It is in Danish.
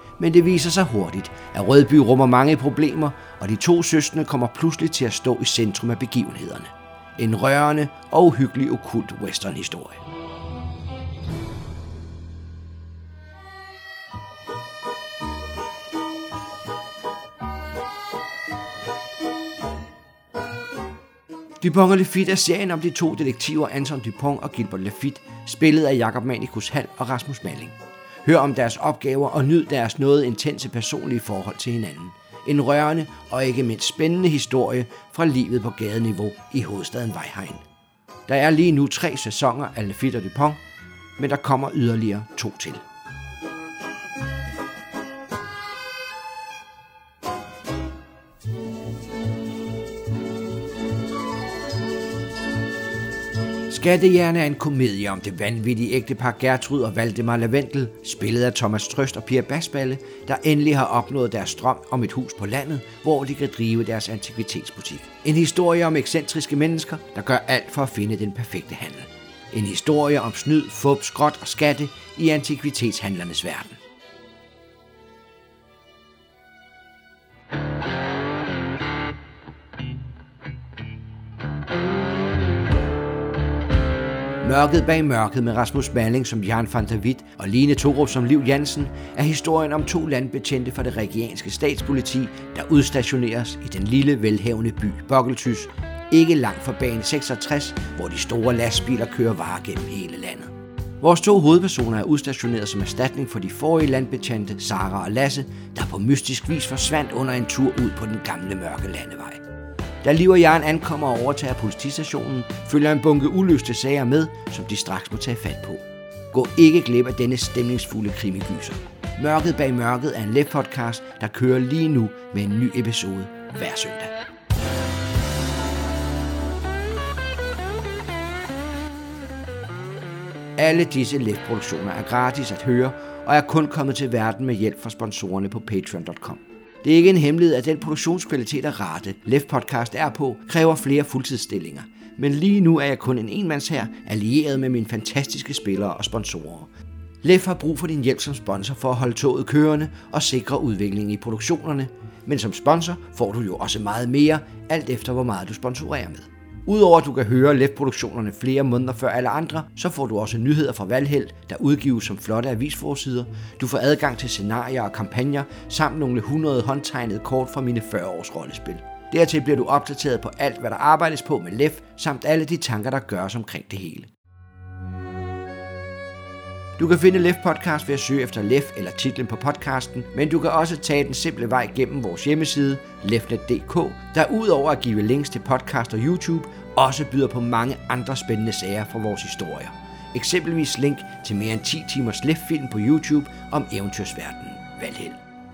Men det viser sig hurtigt, at Rødby rummer mange problemer, og de to søstre kommer pludselig til at stå i centrum af begivenhederne. En rørende og uhyggelig okult westernhistorie. Dupont og Lafitte er serien om de to detektiver Anton Dupont og Gilbert Lafitte, spillet af Jakob Manikus Hall og Rasmus Malling. Hør om deres opgaver og nyd deres noget intense personlige forhold til hinanden. En rørende og ikke mindst spændende historie fra livet på gadeniveau i hovedstaden Vejhegn. Der er lige nu tre sæsoner af Lafitte og Dupont, men der kommer yderligere to til. Skattejerne er en komedie om det vanvittige ægtepar Gertrud og Valdemar Lavendel, spillet af Thomas Trøst og Pia Basballe, der endelig har opnået deres drøm om et hus på landet, hvor de kan drive deres antikvitetsbutik. En historie om ekscentriske mennesker, der gør alt for at finde den perfekte handel. En historie om snyd, fup, skråt og skatte i antikvitetshandlernes verden. Mørket bag mørket med Rasmus Malling som Jan van der Witt og Line Torup som Liv Jansen er historien om to landbetjente fra det regianske statspoliti, der udstationeres i den lille velhavende by Bokkeltys, ikke langt fra bane 66, hvor de store lastbiler kører varer gennem hele landet. Vores to hovedpersoner er udstationeret som erstatning for de forrige landbetjente, Sara og Lasse, der på mystisk vis forsvandt under en tur ud på den gamle mørke landevej. Da Liv og Jørgen ankommer og overtager politistationen, følger en bunke uløste sager med, som de straks må tage fat på. Gå ikke glip af denne stemningsfulde krimigyser. Mørket bag mørket er en let podcast, der kører lige nu med en ny episode hver søndag. Alle disse LEF-produktioner er gratis at høre, og er kun kommet til verden med hjælp fra sponsorerne på patreon.com. Det er ikke en hemmelighed, at den produktionskvalitet og rate, LEF Podcast er på, kræver flere fuldtidsstillinger. Men lige nu er jeg kun en enmands her, allieret med mine fantastiske spillere og sponsorer. LEF har brug for din hjælp som sponsor for at holde toget kørende og sikre udviklingen i produktionerne. Men som sponsor får du jo også meget mere, alt efter hvor meget du sponsorerer med. Udover at du kan høre LEF-produktionerne flere måneder før alle andre, så får du også nyheder fra Valhæld, der udgives som flotte avisforsider. Du får adgang til scenarier og kampagner, samt nogle 100 håndtegnede kort fra mine 40 års rollespil. Dertil bliver du opdateret på alt, hvad der arbejdes på med LEF, samt alle de tanker, der gøres omkring det hele. Du kan finde Lef Podcast ved at søge efter Lef eller titlen på podcasten, men du kan også tage den simple vej gennem vores hjemmeside, lefnet.dk, der udover at give links til podcast og YouTube, også byder på mange andre spændende sager fra vores historier. Eksempelvis link til mere end 10 timers Lef-film på YouTube om eventyrsverdenen Valhæl.